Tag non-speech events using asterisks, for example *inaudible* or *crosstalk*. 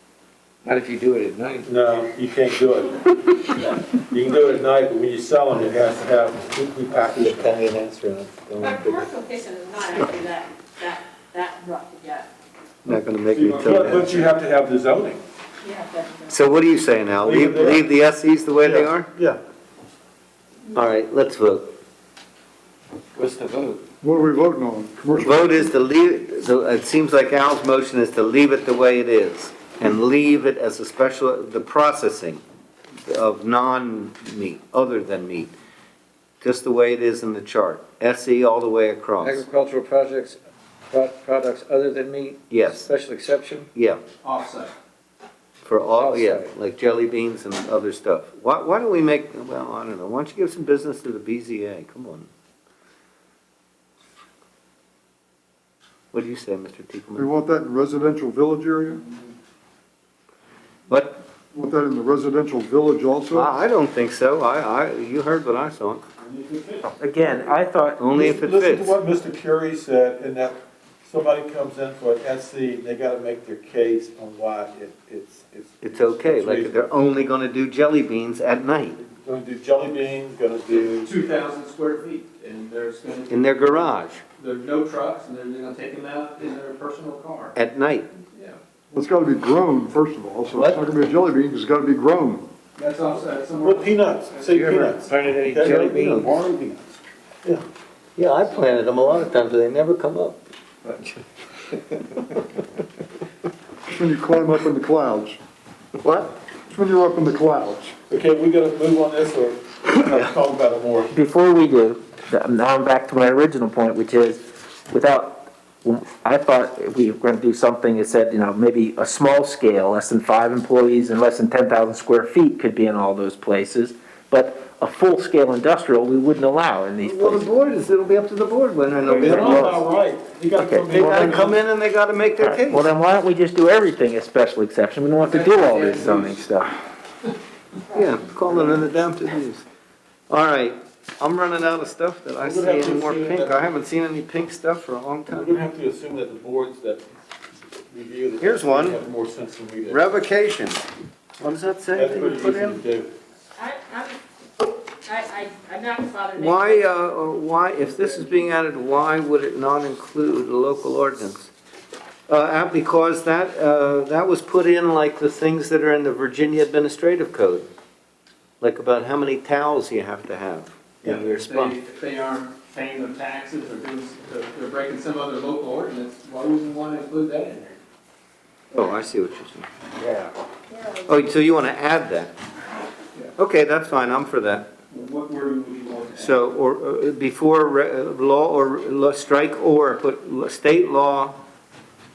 Not if you do it at night. No, you can't do it. You can do it at night, but when you sell them, it has to have, we we package them. Italian restaurant, don't But want to- commercial kitchen is not actually that, that, that rough to get. not gonna make me tell But, that. but you have to have the zoning. You have to- So what are you saying now? Leave Leave, it there. leave the SEs the way they Yeah, are? Yeah. All right, let's vote. What's the vote? What are we voting on? Commercial? Vote is to leave, so it seems like Al's motion is to leave it the way it is and leave it as a special, the processing of non-meat, other than meat, just the way it is in the chart. SE all the way across. Agricultural projects, pro- products other than meat? Yes, Special exception? yeah. offsite. For all, yeah, Outside. like jelly beans and other stuff. Why, why don't we make, well, I don't know, why don't you give some business to the BZA, come on. What do you say, Mr. We Tippleman? want that in residential village area? What, Ah, Want that in the residential village also? I, I don't think so, I, I, you heard what I saw, Again, I thought. only if it Listen to fits. what Mr. Curie said, and that somebody comes in for an SC, they gotta make their case on why it, it's, it's. It's okay, like, they're only gonna do jelly beans at night, Gonna do jelly beans, gonna do, Two thousand square feet, and there's gonna, in their garage, there's no trucks, and they're gonna take them out in their personal car, at night. yeah. It's gotta be grown, first of all, so it's not gonna be a jelly bean, it's gotta be grown. That's offsite somewhere. well, peanuts, say You ever peanuts. planted any jelly beans? Warm peanuts. Yeah, I planted them a lot of times, but they never come up. It's when you climb up in the clouds. What? It's when you're up in the clouds. Okay, we gotta move on this, *coughs* or talk about it more. before we do, now I'm back to my original point, which is, without, I thought if we were gonna do something that said, you know, maybe a small scale, less than five employees and less than ten thousand square feet could be in all those places, but a full-scale industrial, we wouldn't allow in these Well, the places. board is, it'll be up to the board when I know. They're all about right. You gotta Okay. come They gotta in. come in and they gotta make All their right, Well, case. then why don't we just do everything as special exception? We don't have to do all this zoning stuff. Yeah, call it an adaptive use. All right, I'm running out of stuff that I We're see gonna have to any more assume pink. that- I haven't seen any pink stuff for a long We're time. gonna have to assume that the boards that review this. Here's one. Have more sense than we do. Revocation. What does that say? That's that pretty you easy put to in? do. I, I'm, I, I, I'm not bothered. making- Why, uh, why, if this is being added, why would it not include a local ordinance? Uh, uh, because that, uh, that was put in like the things that are in the Virginia Administrative Code. Like about how many towels you have to have Yeah, in your If spa. they, if they aren't paying their taxes or doing, they're- they're breaking some other local ordinance, why would we wanna include that in there? Oh, I see what you're saying. Yeah. Oh, so you want to add that? Yeah. Okay, that's fine, I'm for that. What word would we want to add? So, or, uh, before re- uh, law or, law- strike or, put l- state law